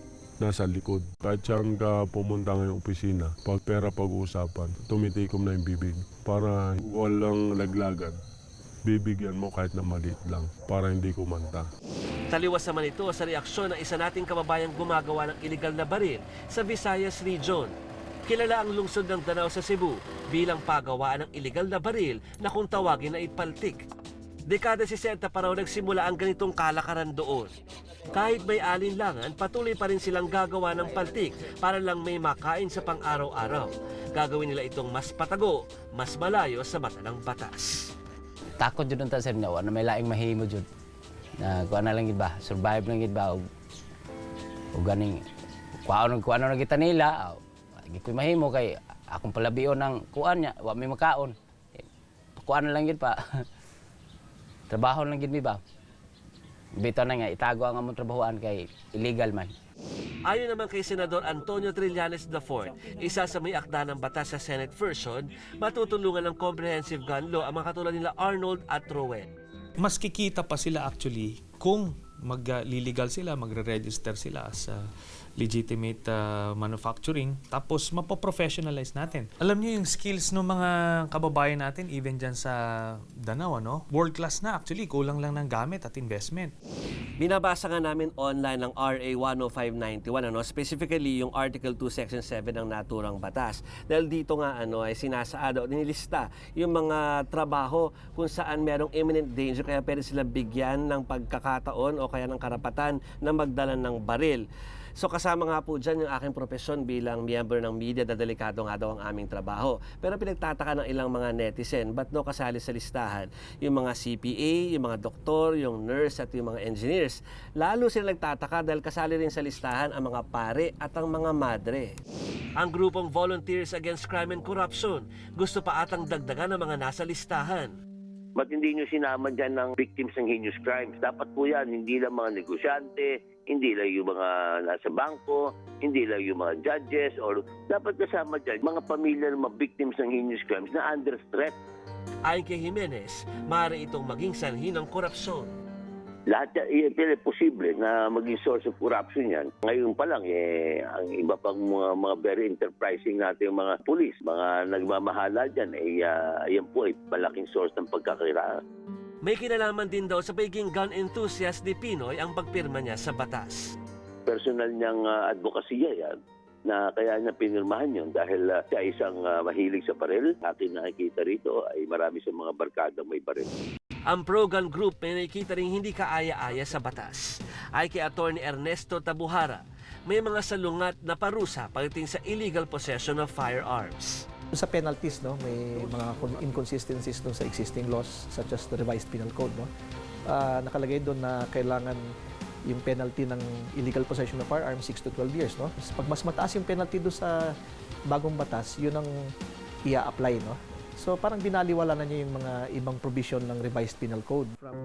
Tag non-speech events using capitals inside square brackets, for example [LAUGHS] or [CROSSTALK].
nasa likod. Kahit saan ka pumunta ngayong opisina, pag pera pag-uusapan, tumitikom na yung bibig para walang laglagan. Bibigyan mo kahit na maliit lang para hindi kumanta. Taliwas naman ito sa reaksyon ng isa nating kababayang gumagawa ng iligal na baril sa Visayas Region. Kilala ang lungsod ng Danao sa Cebu bilang pagawaan ng iligal na baril na kung tawagin na ipaltik. Dekada 60 pa raw nagsimula ang ganitong kalakaran doon. Kahit may alinlangan, patuloy pa rin silang gagawa ng paltik para lang may makain sa pang-araw-araw. Gagawin nila itong mas patago, mas malayo sa mata ng batas. takot jud unta sir nyawa na may laing mahimo jud na kuan na lang gid ba survive lang gid ba og og ganing kuan kuan na kita nila gi koy mahimo kay akong palabion ng kuan nya wa may makaon kuan na lang gid pa [LAUGHS] trabaho lang gid mi ba bitaw na nga itago ang among trabahoan kay illegal man Ayon naman kay Senador Antonio Trillanes IV, isa sa may akda ng batas sa Senate version, matutulungan ng Comprehensive Gun Law ang mga katulad nila Arnold at Rowen. mas kikita pa sila actually kung magliligal sila, magre-register sila sa legitimate uh, manufacturing tapos mapoprofessionalize natin. Alam niyo yung skills ng mga kababayan natin even dyan sa Danao, ano? World class na actually, kulang lang ng gamit at investment. Binabasa nga namin online ng RA 10591 ano specifically yung Article 2 Section 7 ng naturang batas. Dahil dito nga ano ay sinasaado nilista yung mga trabaho kung saan merong imminent danger kaya pwede sila bigyan ng pagkakataon o kaya ng karapatan na magdala ng baril. So kasama nga po dyan yung aking profesyon bilang miyembro ng media na delikado nga daw ang aming trabaho. Pero pinagtataka ng ilang mga netizen, ba't no kasali sa listahan yung mga CPA, yung mga doktor, yung nurse at yung mga engineers. Lalo sila nagtataka dahil kasali rin sa listahan ang mga pare at ang mga madre. Ang grupong Volunteers Against Crime and Corruption gusto pa atang dagdagan ang mga nasa listahan. Ba't hindi nyo sinama dyan ng victims ng heinous crimes? Dapat po yan, hindi lang mga negosyante, hindi lang yung mga nasa bangko, hindi lang yung mga judges, or dapat kasama dyan mga pamilya ng mga victims ng heinous crimes na under threat. Ayon kay Jimenez, maaari itong maging sanhi ng korupsyon. Lahat yan, eh, posible na maging source of corruption yan. Ngayon pa lang, eh, ang iba pang mga, mga very enterprising natin yung mga pulis, mga nagmamahala dyan, eh, ah, yan po ay malaking source ng pagkakiraan. May kinalaman din daw sa pagiging gun enthusiast ni Pinoy ang pagpirma niya sa batas. personal niyang uh, advokasya yan na kaya niya pinirmahan yun dahil uh, siya isang uh, mahilig sa baril. Atin nakikita rito ay marami sa mga barkada may baril. Ang pro-gun group may nakikita rin hindi kaaya-aya sa batas. Ay kay Attorney Ernesto Tabuhara, may mga salungat na parusa pagdating sa illegal possession of firearms. Sa penalties, no, may mga con- inconsistencies doon sa existing laws such as the revised penal code. No? Ah, nakalagay doon na kailangan yung penalty ng illegal possession of firearms 6 to 12 years. No? Pag mas mataas yung penalty doon sa bagong batas, yun ang ia-apply. No? So parang binaliwala na niya yung mga ibang provision ng revised penal code.